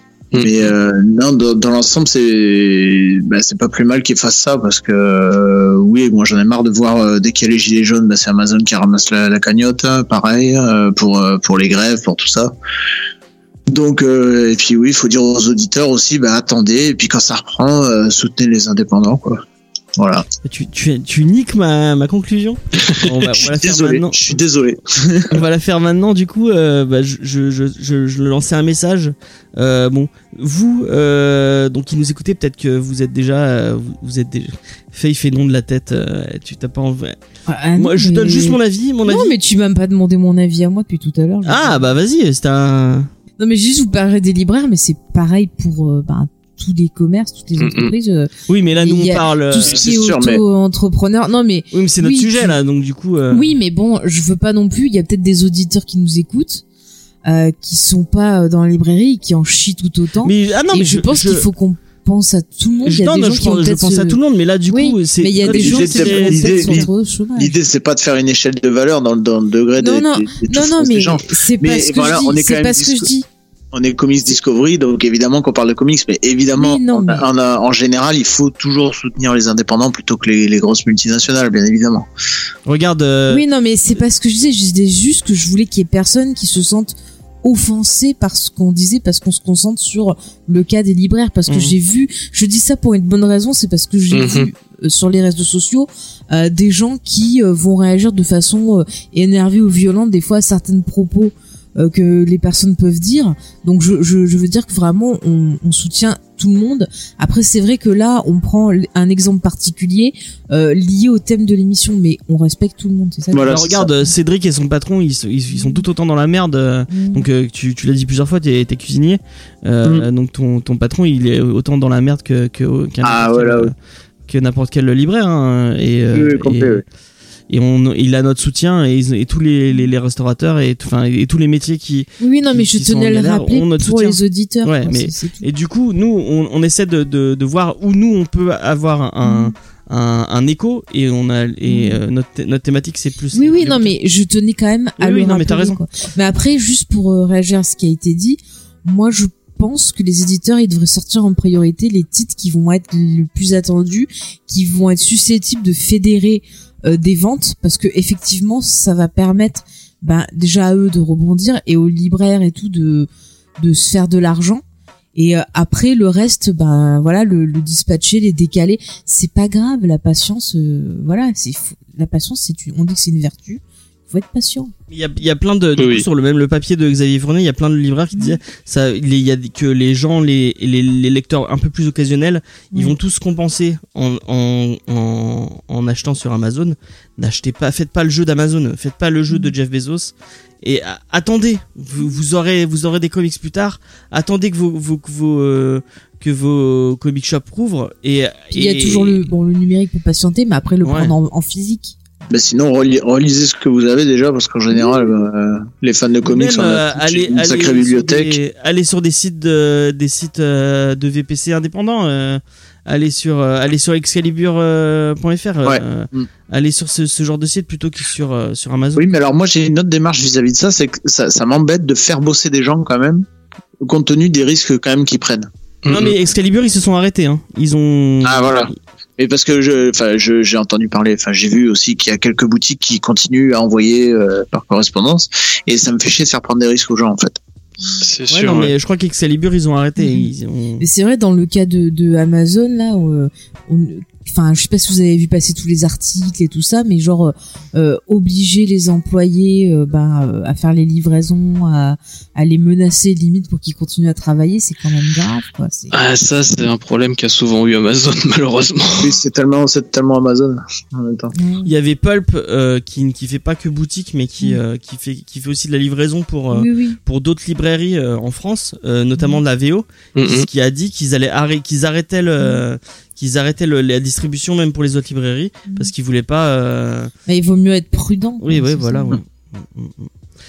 Mhm. Mais euh, non, dans, dans l'ensemble, c'est bah, c'est pas plus mal qu'ils fassent ça parce que euh, oui, moi j'en ai marre de voir euh, dès qu'il y a les gilets jaunes, bah, c'est Amazon qui ramasse la, la cagnotte, hein, pareil euh, pour euh, pour les grèves, pour tout ça. Donc euh, et puis oui, il faut dire aux auditeurs aussi, bah attendez et puis quand ça reprend, soutenez les indépendants quoi. Voilà. Tu, tu, tu niques ma, ma conclusion. On va, on je va la suis faire désolé. maintenant. Je suis désolé. On va la faire maintenant. Du coup, euh, bah, je, je, je, je, lançais un message. Euh, bon, vous, euh, donc qui nous écoutez, peut-être que vous êtes déjà, euh, vous, vous êtes déjà. Faye fait non de la tête. euh, tu t'as pas envie. Ah, Moi, non, je mais- donne juste mon avis. Mon Non, avis. mais tu m'as pas demandé mon avis à moi depuis tout à l'heure. Ah bah vas-y, c'est un. Non, mais juste vous parlerez des libraires, mais c'est pareil pour euh, bah, tous les commerces, toutes les Mm, mm. entreprises, euh, Oui, mais là nous on parle. euh, tout ce qui est mais- auto-entrepreneur. Non, mais Oui, mais c'est notre Oui, sujet tu- là, donc du coup. euh, oui, mais bon, je veux pas non plus. Il y a peut-être des auditeurs qui nous écoutent, euh, qui sont pas euh, dans la librairie, et qui en chient tout autant. Mais ah non, et mais je, pense qu'il faut qu'on pense à tout le monde. Il y a non, des non, gens je qui ont pense, je pense à tout le monde, mais là du Oui, coup, c'est. mais il y a des gens qui sont au chômage. L'idée c'est pas de faire une échelle de valeur dans, le- dans le degré Non, des, non, des, des Non, non, mais c'est pas ce que voilà, je on est dis. quand C'est même pas ce que je dis. On est Comics Discovery, donc évidemment qu'on parle de comics, mais évidemment, non, en, mais- en- en général, il faut toujours soutenir les indépendants plutôt que les, les grosses multinationales, bien évidemment. Regarde. euh, Oui, non, mais c'est pas ce que je disais. Je disais juste que je voulais qu'il y ait personne qui se sente offensé par ce qu'on disait parce qu'on se concentre sur le cas des libraires parce que Mhm. j'ai vu je dis ça pour une bonne raison c'est parce que j'ai Mhm. vu euh, sur les réseaux sociaux euh, des gens qui euh, vont réagir de façon euh, énervée ou violente des fois à certains propos que les personnes peuvent dire donc je, je, je veux dire que vraiment on, on soutient tout le monde après c'est vrai que là on prend un exemple particulier euh, lié au thème de l'émission mais on respecte tout le monde c'est ça que- Voilà, alors, c'est regarde, euh, Cédric et son patron, ils, sont- ils, ils sont tout autant dans la merde. euh, Mhm. Donc euh, tu, tu l'as dit plusieurs fois, t'es es cuisinier. Euh, Donc ton, ton patron, il est autant dans la merde que que qu'un Ah, n'importe voilà, quel, oui. que n'importe quel libraire. hein, et, euh, Oui, oui, complet, et, oui. Et on, il a notre soutien et, et tous les, les, les restaurateurs et, tout- enfin et tous les métiers qui. Oui, non, mais qui- je qui tenais à le rappeler pour soutien. les auditeurs. Ouais, mais-. Et du coup, nous, on, on essaie de, de, de voir où nous on peut avoir un, Mhm. un, un écho et on a et euh, notre, notre thématique c'est plus. Oui, oui, non, mais je tenais quand même à Oui, le oui, non, mais t'as raison. quoi. Mais après, juste pour euh, réagir à ce qui a été dit, moi, je pense que les éditeurs, ils devraient sortir en priorité les titres qui vont être le plus attendus, qui vont être susceptibles de fédérer des ventes, parce que effectivement, ça va permettre, ben, déjà à eux de rebondir et aux libraires et tout de de se faire de l'argent. Et euh, après le reste, ben voilà, le, le dispatcher, les décaler, c'est pas grave. La patience, euh, voilà, c'est la patience, c'est une, on dit que c'est une vertu. Faut être patient. Il y a, il y a plein de du Oui, coup, oui. sur le même le papier de Xavier Fournier, il y a plein de libraires qui disaient ça. Il y a que les gens, les, les, les lecteurs un peu plus occasionnels, ils Mm. vont tous compenser en, en, en, en achetant sur Amazon. N'achetez pas, faites pas le jeu d'Amazon, faites pas le jeu de Jeff Bezos. Et a- attendez, vous, vous aurez vous aurez des comics plus tard. Attendez que vos, vos, que vos euh, que vos comic shops rouvrent et Il y a et- toujours le bon le numérique pour patienter, mais après le Ouais. prendre en, en physique. Bah, sinon, reli- relisez ce que vous avez déjà, parce qu'en général, euh, les fans de comics, Même, on a euh, aller, une aller sacrée sur bibliothèque. des- aller sur des sites de, des sites euh, de VPC indépendants. euh, aller sur aller sur excalibur.fr. Ouais. Mm. aller sur ce, ce genre de site plutôt que sur sur Amazon. Oui, mais alors moi, j'ai une autre démarche vis-à-vis de ça, c'est que ça, ça m'embête de faire bosser des gens quand même, compte tenu des risques quand même qu'ils prennent. Non mais Excalibur ils se sont arrêtés. Hein. Ils ont. Ah, voilà. Et parce que je, enfin, je, j'ai entendu parler, enfin, j'ai vu aussi qu'il y a quelques boutiques qui continuent à envoyer euh, par correspondance, et ça me fait chier de faire prendre des risques aux gens, en fait. C'est Ouais, sûr. non, ouais. mais je crois qu'Excalibur, ils ont arrêté. Ils ont- Mais c'est vrai, dans le cas de, de Amazon, là, euh, on- enfin, je sais pas si vous avez vu passer tous les articles et tout ça, mais genre, euh, euh, obliger les employés euh, ben, euh, à faire les livraisons, à, à les menacer limite pour qu'ils continuent à travailler, c'est quand même grave, quoi. C'est... Ah, ça, c'est un problème qu'a souvent eu Amazon, malheureusement. Oui, c'est tellement, c'est tellement Amazon en même temps. Il y avait Pulp euh, qui qui fait pas que boutique, mais qui euh, qui fait qui fait aussi de la livraison pour euh, Oui, oui. pour d'autres librairies euh, en France, euh, notamment de la VO, Mhm. qui a dit qu'ils allaient arrêter, qu'ils arrêtaient le qu'ils arrêtaient le- la distribution même pour les autres librairies Mhm. parce qu'ils voulaient pas. euh, Mais il vaut mieux être prudent. Oui, oui, voilà. ouais. Mm, mm.